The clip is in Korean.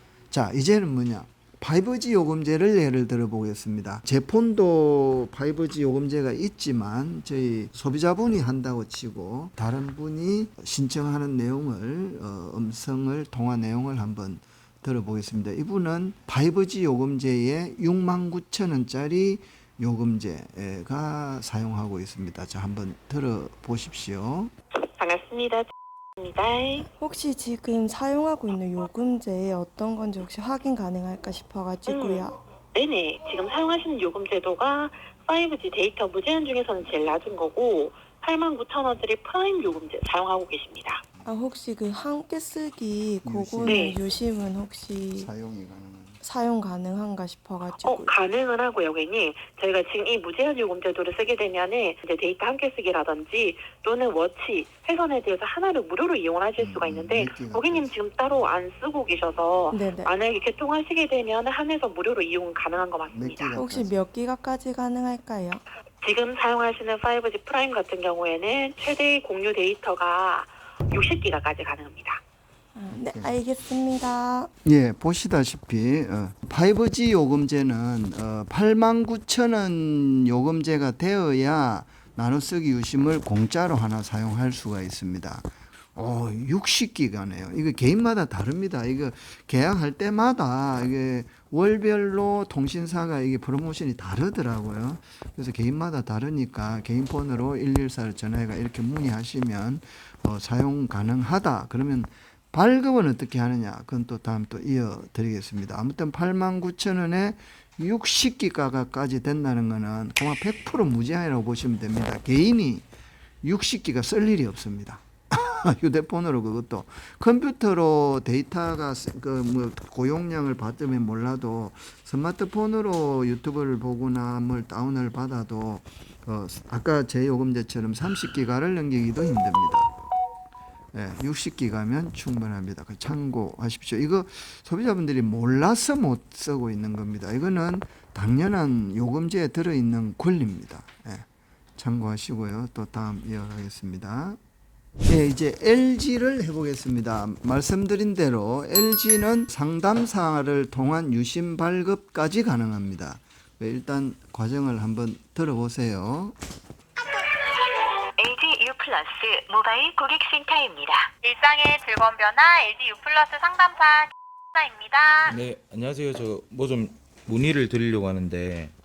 자, 이제는 뭐냐? 5G 요금제를 예를 들어 보겠습니다. 제 폰도 5G 요금제가 있지만 저희 소비자분이 한다고 치고 다른 분이 신청하는 내용을 어, 음성을 통화 내용을 한번 들어보겠습니다. 이분은 5G 요금제에 6만 9천 원짜리 요금제가 사용하고 있습니다. 자, 한번 들어보십시오. 반갑습니다. 입니다. 혹시 지금 사용하고 있는 요금제 어떤 건지 혹시 확인 가능할까 싶어가지고요. 네네. 지금 사용하시는 요금 제도가 5G 데이터 무제한 중에서는 제일 낮은 거고 89,000원짜리 프라임 요금제 사용하고 계십니다. 아 혹시 그 함께 쓰기 그거는 네. 유심은 혹시 사용이 가능한 사용 가능한가 어, 싶어가지고. 가능은 하고요, 고객님. 저희가 지금 이 무제한 요금 제도를 쓰게 되면은 이제 데이터 함께 쓰기라든지 또는 워치, 회선에 대해서 하나를 무료로 이용을 하실 수가 음, 있는데 몇 개가 고객님 지금 따로 안 쓰고 계셔서 네네. 만약에 개통하시게 되면 한해서 무료로 이용 가능한 것몇 같습니다. 개가 혹시 몇 기가까지 가능할까요? 지금 사용하시는 5G 프라임 같은 경우에는 최대 공유 데이터가 60기가까지 가능합니다. 아, 네 알겠습니다. 예, 보시다시피 어, 5G 요금제는 어, 8만 9천 원 요금제가 되어야 나눠쓰기 유심을 공짜로 하나 사용할 수가 있습니다. 어, 60기가네요. 이거 개인마다 다릅니다. 이거 계약할 때마다 이게 월별로 통신사가 이게 프로모션이 다르더라고요. 그래서 개인마다 다르니까 개인 폰으로 114를 전화해가 이렇게 문의하시면 어, 사용 가능하다. 그러면 발급은 어떻게 하느냐? 그건 또 다음 또 이어드리겠습니다. 아무튼 8만 9천 원에 60기가까지 된다는 거는 그만 100% 무제한이라고 보시면 됩니다. 개인이 60기가 쓸 일이 없습니다. 휴대폰으로 그것도 컴퓨터로 데이터가 그뭐 고용량을 받으면 몰라도 스마트폰으로 유튜브를 보거나 뭘 다운을 받아도 어, 아까 제 요금제처럼 30기가를 넘기기도 힘듭니다. 예, 60기가면 충분합니다. 그 참고하십시오. 이거 소비자분들이 몰라서 못 쓰고 있는 겁니다. 이거는 당연한 요금제에 들어있는 권리입니다. 예, 참고하시고요. 또 다음 이어가겠습니다. 예, 이제 LG를 해보겠습니다. 말씀드린 대로 LG는 상담사를 통한 유심 발급까지 가능합니다. 네, 일단 과정을 한번 들어보세요. 플러스 모바일 고객센터입니다. 일상의 즐거운 변화 LG U 플러스 상담사 입니다. 네, 안녕하세요. 저 뭐 좀 문의를 드리려고 하는데